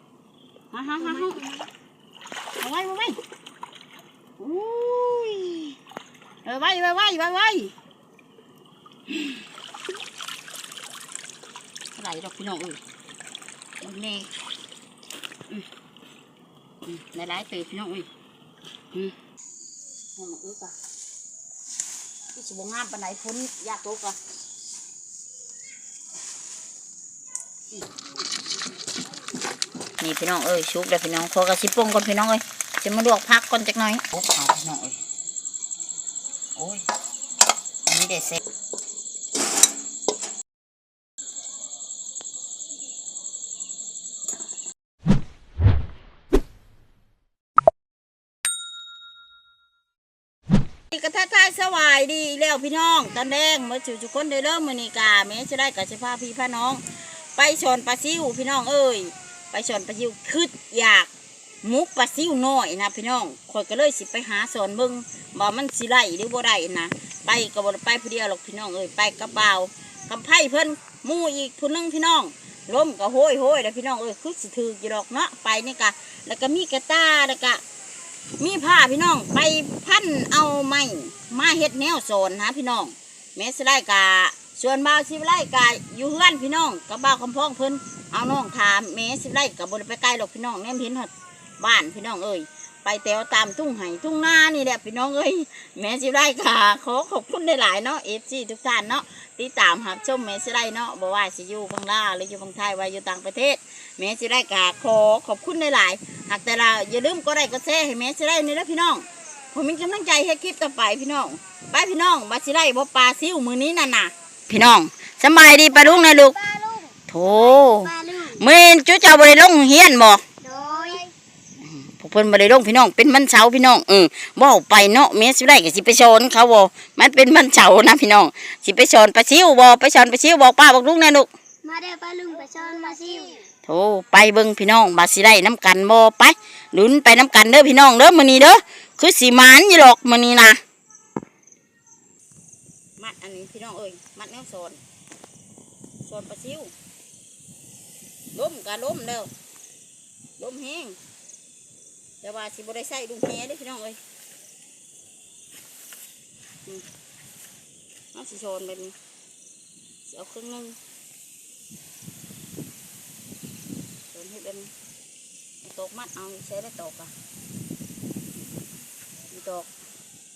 เฮาเฮาเฮาเฮาเอาไว้เอาไว้อุ้ยเอาไว้ไว้ไว้ไว้ไว้ไหลดอกพี่น้องเอ้ยมันแน่อืมอืมในหลายเตยพี่น้องเอ้ยอืมเอามาอึกอะที่สิบงามปานไหนพ้นยากตกอะ นี่พี่น้องเอ้ยชุบเลยพี่น้องขอกระชิบปรุงก่อนพี่น้องเอ้ยจะมาลวกพักก่อนจักหน่อยโอ้เอาพี่น้องเอ้ยโอ้ยอันนี้เด็ดเสร็จนี่ก็ทักทายสวายดีแล้วพี่น้องตอนแดงเมื่อจู่จุกคนได้เริ่มมือนีกาแม้จะได้กับเฉพาพี่พาน้อง ไปชนปลาซิวพี่น้องเอ้ย ไปชนปลาซิวคืดอยากมุกปลาซิวน้อยนะพี่น้องคอยก็เลยสิไปหาสอนเบิ่งบ่มันสิไล่หรือบ่ได้นะไปก็บ่ได้ไปผู้เดียวหรอกพี่น้องเอ้ยไปกับบ่าวกับไผ่เพิ่นมู่อีกผู้นึงพี่น้องล้มก็โหยโหยแล้วพี่น้องเอ้ยคือสิถืออยู่ดอกเนาะไปนี่กะแล้วก็มีกระตาแล้วก็มีผ้าพี่น้องไปพันเอาไม้มาเฮ็ดแนวสอนนะพี่น้องแม่สิไลกะ ส่วนบ่าวสิไล่กะอยู่เฮือนพี่น้องกับบ่าวคำพ้องเพิ่นเอาน้องถามแม่สิไล่กับบริไปไกลหรอกพี่น้องแม่เห็นหอดบ้านพี่น้องเอ้ยไปแถวตามทุ่งไห่ทุ่งนานี่แหละพี่น้องเอ้ยแม่สิไล่ค่ะขอขอบคุณได้หลายเนาะเอฟซีทุกท่านเนาะติดตามหับชมแม่สิไล่เนาะบ่ว่าสิอยู่พังลาหรืออยู่พังไทยว่าอยู่ต่างประเทศแม่สิไล่ค่ะขอขอบคุณได้หลายหากแต่เราอย่าลืมก็ได้ก็แชร์ให้แม่สิไล่นี่นะพี่น้องผมมีกำลังใจให้คลิปต่อไปพี่น้องไปพี่น้องบาสิไล่บ่ปลาซิวมือนี้นั่นน่ะ พี่น้องสำบายดีปลาลุงนะลูกปลาลูกโถปลาลูกเมื่อจุเจ้าบริลงเฮียนบ่โดยพวกเพิ่นบริลงพี่น้องเป็นมันเสาร์พี่น้องเออบ่เอาไปเนาะแม่สิได้ก็สิไปสอนเขาบ่มันเป็นมันเสาร์นะพี่น้องสิไปสอนปลาซิวบ่ไปสอนปลาซิวบอกป้าบอกลุงแน่ลูกมาเด้อปลาลุงไปช้อนมาซิวโถไปเบิ่งพี่น้องบาสิได้น้ำกันบ่ไปลุ้นไปน้ำกันเด้อพี่น้องเด้อมื้อนี้เด้อคือสิหมานอยู่หรอกมื้อนี้นะมัดอันนี้พี่น้องเอ้ยมัดแนวส อนสอนปลาซิวล้มกะล้มแล้วล้มแห้งแต่ว่าสิบได้ใส่ดุงแหเด้อพี่น้องเอ้ยอืมเอาสิสอนแบบนี้เอาครึ่งนึงเดินให้เป็นตกมัดเอาใช้ได้ตกอะมีตก